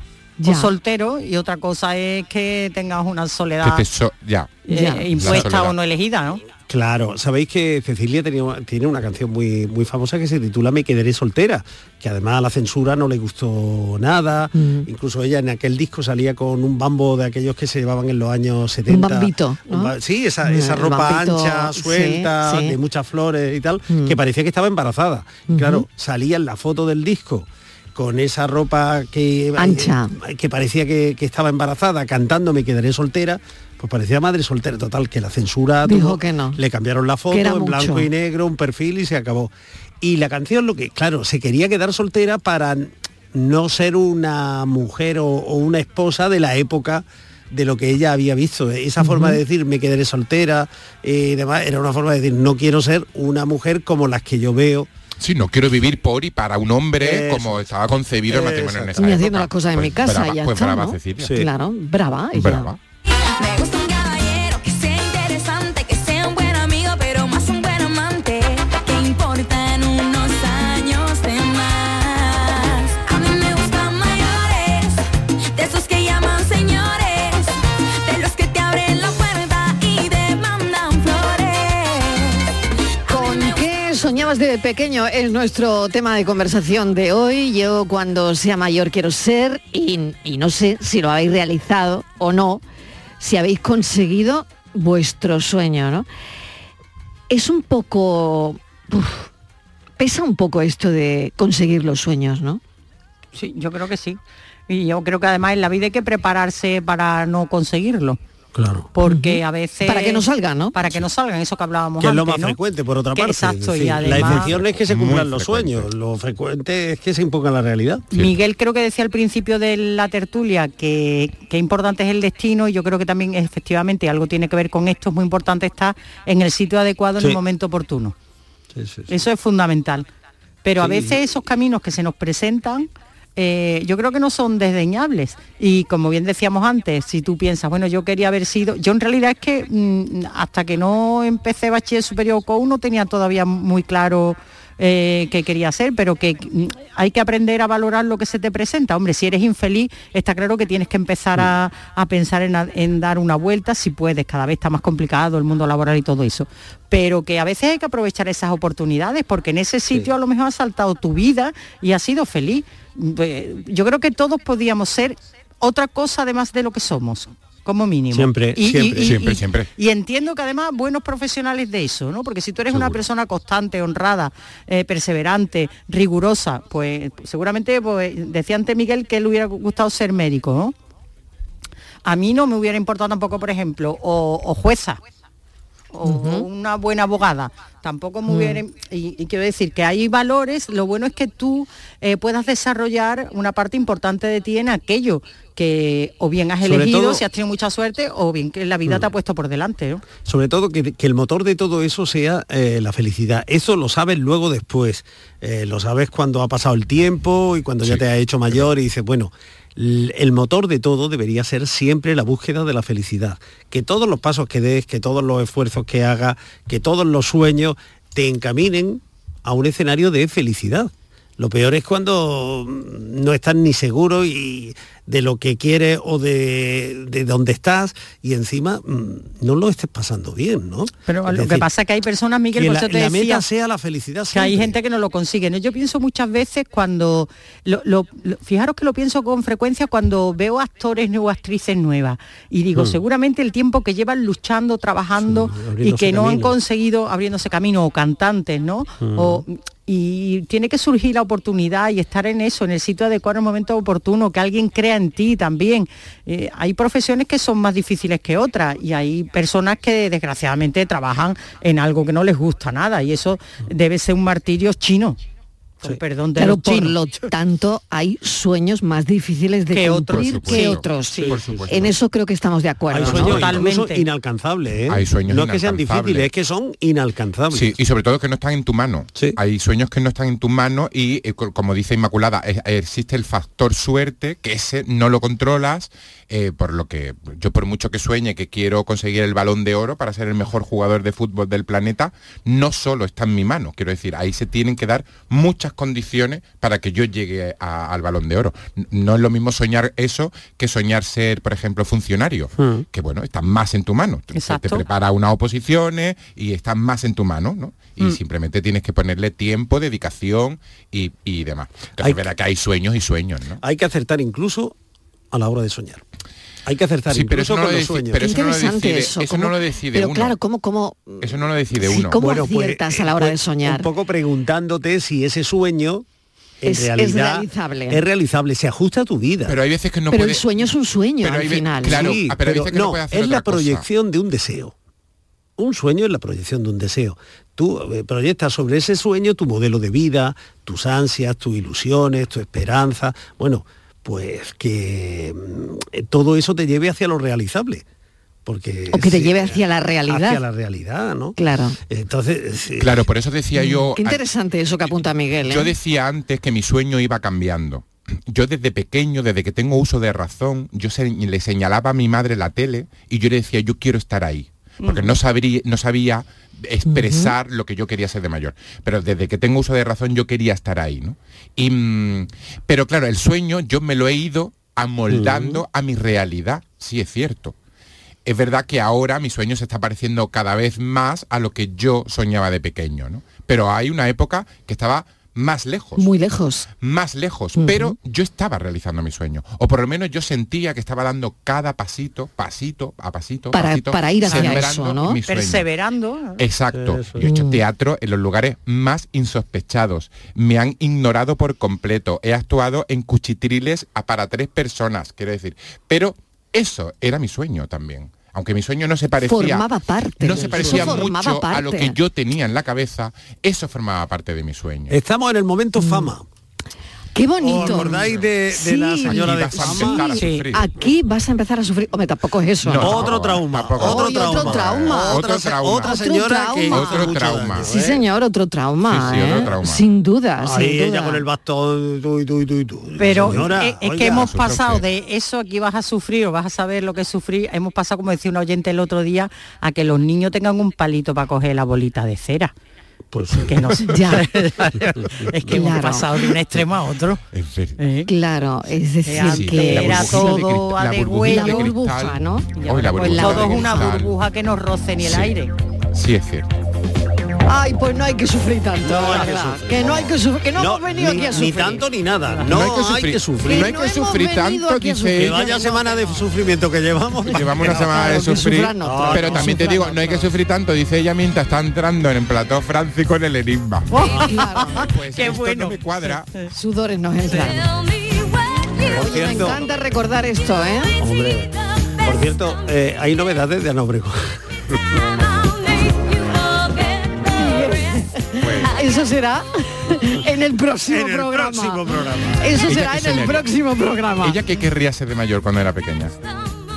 Ya. o soltero y otra cosa es que tengas una soledad Que te so- ya. eh, La impuesta soledad. o no elegida, ¿no? Claro, sabéis que Cecilia tenía, tiene una canción muy, muy famosa que se titula Me quedaré soltera, que además a la censura no le gustó nada, Mm. incluso ella en aquel disco salía con un bambo de aquellos que se llevaban en los años 70. bambito, ¿no? Un ba- sí, esa, Eh, esa el ropa bambito, ancha, sí, suelta, sí. Mm. de muchas flores y tal, que parecía que estaba embarazada. Claro, salía en la foto del disco con esa ropa que Ancha. eh, que parecía que, que estaba embarazada cantando me quedaré soltera pues parecía madre soltera total que la censura Dijo tuvo- que no. le cambiaron la foto Que era en blanco mucho. y negro un perfil y se acabó y la canción lo que claro se quería quedar soltera para no ser una mujer o, o una esposa de la época de lo que ella había visto esa forma de decir me quedaré soltera eh, y demás era una forma de decir no quiero ser una mujer como las que yo veo Sí, no quiero vivir por y para un hombre Eso. como estaba concebido el matrimonio en esa Y época. haciendo las cosas en Pues mi casa brava- y ya pues está, brava ¿no? Cecilia. Claro, brava. ella. Brava. Me gusta un caballero que sea interesante, que sea un buen amigo, pero más un buen amante. ¿Qué importan unos años de más? A mí me gustan mayores, de esos que llaman señores, de los que te abren la puerta y demandan flores. ¿Con qué soñabas de pequeño? Es nuestro tema de conversación de hoy. Yo cuando sea mayor quiero ser y, y no sé si lo habéis realizado o no, si habéis conseguido vuestro sueño, ¿no? Es un poco... uf, pesa un poco esto de conseguir los sueños, ¿no? Sí, yo creo que sí. Y yo creo que además en la vida hay que prepararse para no conseguirlo. Claro. Porque a veces... Para que no salgan, ¿no? Para que no salgan, eso que hablábamos que es lo antes, más ¿no? frecuente por otra Que parte exacto, es y decir, la además- excepción es que se Muy cumplan los frecuente. sueños lo frecuente es que se imponga la realidad Miguel creo que decía al principio de la tertulia que, que importante es el destino y yo creo que también efectivamente algo tiene que ver con esto, es muy importante estar en el sitio adecuado en Sí. el momento oportuno. Sí, sí, sí. Eso es fundamental. Pero a Sí. veces esos caminos que se nos presentan, eh, yo creo que no son desdeñables. Y como bien decíamos antes, si tú piensas, bueno, yo quería haber sido, yo en realidad es que mm, hasta que no empecé bachiller superior con no tenía todavía muy claro eh, qué quería hacer, pero que mm, hay que aprender a valorar lo que se te presenta. Hombre, si eres infeliz, está claro que tienes que empezar a, a pensar en, a- en dar una vuelta, si puedes, cada vez está más complicado el mundo laboral y todo eso. Pero que a veces hay que aprovechar esas oportunidades, porque en ese sitio a lo mejor has saltado tu vida y has sido feliz. Eh, Yo creo que todos podíamos ser otra cosa además de lo que somos. Como mínimo. Siempre, siempre. Siempre, y- siempre. y entiendo que además buenos profesionales de eso, ¿no? Porque si tú eres una persona constante, honrada, eh, perseverante, rigurosa, pues seguramente, pues, decía antes Miguel que le hubiera gustado ser médico, ¿no? A mí no me hubiera importado tampoco, por ejemplo, o, o jueza. o una buena abogada. Tampoco muy Mm. bien, y, y quiero decir que hay valores, lo bueno es que tú eh, puedas desarrollar una parte importante de ti en aquello que o bien has Sobre elegido, todo- Mm. si has tenido mucha suerte, o bien que la vida te ha puesto por delante. ¿no? Sobre todo que, que el motor de todo eso sea eh, la felicidad. Eso lo sabes luego después. Eh, lo sabes cuando ha pasado el tiempo y cuando ya te has hecho mayor y dices, bueno, l- el motor de todo debería ser siempre la búsqueda de la felicidad. Que todos los pasos que des, que todos los esfuerzos que hagas, que todos los sueños te encaminen a un escenario de felicidad. Lo peor es cuando mm, no estás ni seguro y de lo que quieres o de, de dónde estás y encima mm, no lo estés pasando bien, ¿no? Pero Es lo que decir, pasa es que hay personas, Miguel, que por la- eso te la decía, meta sea la felicidad. que hay siempre. gente que no lo consigue. ¿no? Yo pienso muchas veces cuando, lo- lo- lo- fijaros que lo pienso con frecuencia cuando veo actores o actrices nuevas y digo, Mm. seguramente el tiempo que llevan luchando, trabajando y abriéndose que no han camino. conseguido abriéndose camino o cantantes, ¿no? Mm. O- y tiene que surgir la oportunidad y estar en eso, en el sitio adecuado, en el momento oportuno, que alguien crea en ti también. Eh, hay profesiones que son más difíciles que otras y hay personas que desgraciadamente trabajan en algo que no les gusta nada y eso debe ser un martirio chino. Con perdón de Claro, los por chinos. lo tanto, hay sueños más difíciles de Que otros. cumplir Por que supuesto. otros. Sí, por supuesto. En eso creo que estamos de acuerdo. Hay ¿no? sueños incluso inalcanzables, ¿eh? Hay sueños No es que sean inalcanzables. difíciles, es que son inalcanzables. Sí, y sobre todo que no están en tu mano. Hay sueños que no están en tu mano y, eh, co- como dice Inmaculada, es- existe el factor suerte, que ese no lo controlas, eh, por lo que yo por mucho que sueñe que quiero conseguir el balón de oro para ser el mejor jugador de fútbol del planeta, no solo está en mi mano, quiero decir, ahí se tienen que dar muchas condiciones para que yo llegue a- al balón de oro. N- No es lo mismo soñar eso que soñar ser, por ejemplo, funcionario, Mm. que bueno, está más en tu mano. Te- Te, Exacto. prepara unas oposiciones y estás más en tu mano, ¿no? Y Mm. simplemente tienes que ponerle tiempo, dedicación y, y demás. Entonces verá que hay sueños y sueños, ¿no? Hay que acertar incluso a la hora de soñar. Hay que acertar Sí, pero incluso eso no con lo los deci- sueños. pero eso no lo Interesante decide- eso. eso ¿cómo? no lo decide Pero uno. claro, ¿cómo, cómo Eso no lo decide Mm. Sí, uno. ¿cómo Bueno, pues, aciertas a la hora de soñar? eh, Un poco preguntándote si ese sueño en Es- es realidad realizable. es realizable, se ajusta a tu vida. Pero hay veces que no pero el sueño es un sueño al final. Sí, pero no, es la proyección de un deseo. Un sueño es la proyección de un deseo. Tú eh, proyectas sobre ese sueño tu modelo de vida, tus ansias, tus ilusiones, tu esperanza. Bueno, pues que mm, eh, todo eso te lleve hacia lo realizable. Porque O que te sí, lleve hacia la realidad. hacia la realidad, ¿no? Claro. Entonces, eh, Claro, por eso decía yo... Mm. Qué interesante eso que apunta Miguel. ¿eh? Yo decía antes que mi sueño iba cambiando. Yo desde pequeño, desde que tengo uso de razón, yo se- le señalaba a mi madre la tele y yo le decía, yo quiero estar ahí. Mm. Porque no, sabría, no sabía expresar lo que yo quería ser de mayor. Pero desde que tengo uso de razón yo quería estar ahí, ¿no? Y, mm, pero claro, el sueño yo me lo he ido amoldando a mi realidad, sí es cierto. Es verdad que ahora mi sueño se está pareciendo cada vez más a lo que yo soñaba de pequeño, ¿no? Pero hay una época que estaba más lejos Muy lejos. más lejos, pero yo estaba realizando mi sueño. O por lo menos yo sentía que estaba dando cada pasito, pasito a pasito, Para- pasito, para ir hacia sembrando eso, ¿no? Mm. mi sueño. Perseverando. Exacto. Yo he hecho teatro en los lugares más insospechados. Me han ignorado por completo. He actuado en cuchitriles a- para tres personas, quiero decir. Pero eso era mi sueño también. Aunque mi sueño no se parecía, Formaba parte no del se parecía sueño. Formaba mucho a lo parte. que yo tenía en la cabeza, eso formaba parte de mi sueño. estamos en el momento fama. Qué bonito. ¿Os acordáis de, de la Sí. señora de Aquí vas a empezar fama? a Sí. sufrir. Aquí vas a empezar a sufrir. Hombre, tampoco es eso. No, ¿no? otro trauma, otro Hoy trauma. otro trauma. Otro se- trauma. Otra señora Otro que trauma. hizo mucho daño, Sí, ¿eh? señor, otro trauma. Sí, sí, otro ¿eh? trauma. Sin duda, Ahí sin ella duda. con el bastón, tú, y tú, y tú, y tú. Pero Señora, es, es oiga, que hemos su pasado trofe. de eso aquí vas a sufrir o vas a saber lo que es sufrir, hemos pasado, como decía una oyente el otro día, a que los niños tengan un palito para coger la bolita de cera. que no sé. Ya. es que hemos Claro. pasado de un extremo a otro. ¿Eh? Claro, es decir, antes que era todo a de la huello. burbuja, ¿no? Y Hoy ahora, la pues, burbuja todo de es una cristal. burbuja que nos roce ni el Sí. aire. Sí es cierto. Ay, pues no hay que sufrir tanto, No hay la que verdad. sufrir. Que no hay que sufrir, que no, hemos venido ni, aquí a ni sufrir. tanto ni nada. No, hay que sufrir. Que no hemos venido aquí a sufrir. Que vaya semana de sufrimiento que llevamos. Llevamos una semana de sufrir, pero también te digo, no hay que sufrir tanto, dice ella mientras está entrando en el plató francisco en el enigma. Sí, Oh, claro. Qué bueno. me cuadra. Sudores nos entran. Oye, me cierto. encanta recordar esto, ¿eh? Hombre, por cierto, eh, hay novedades de Ana Obregón. Eso será en el próximo En el programa. próximo programa. Eso Ella será que en se el le- próximo programa. ¿Ella qué querría ser de mayor cuando era pequeña?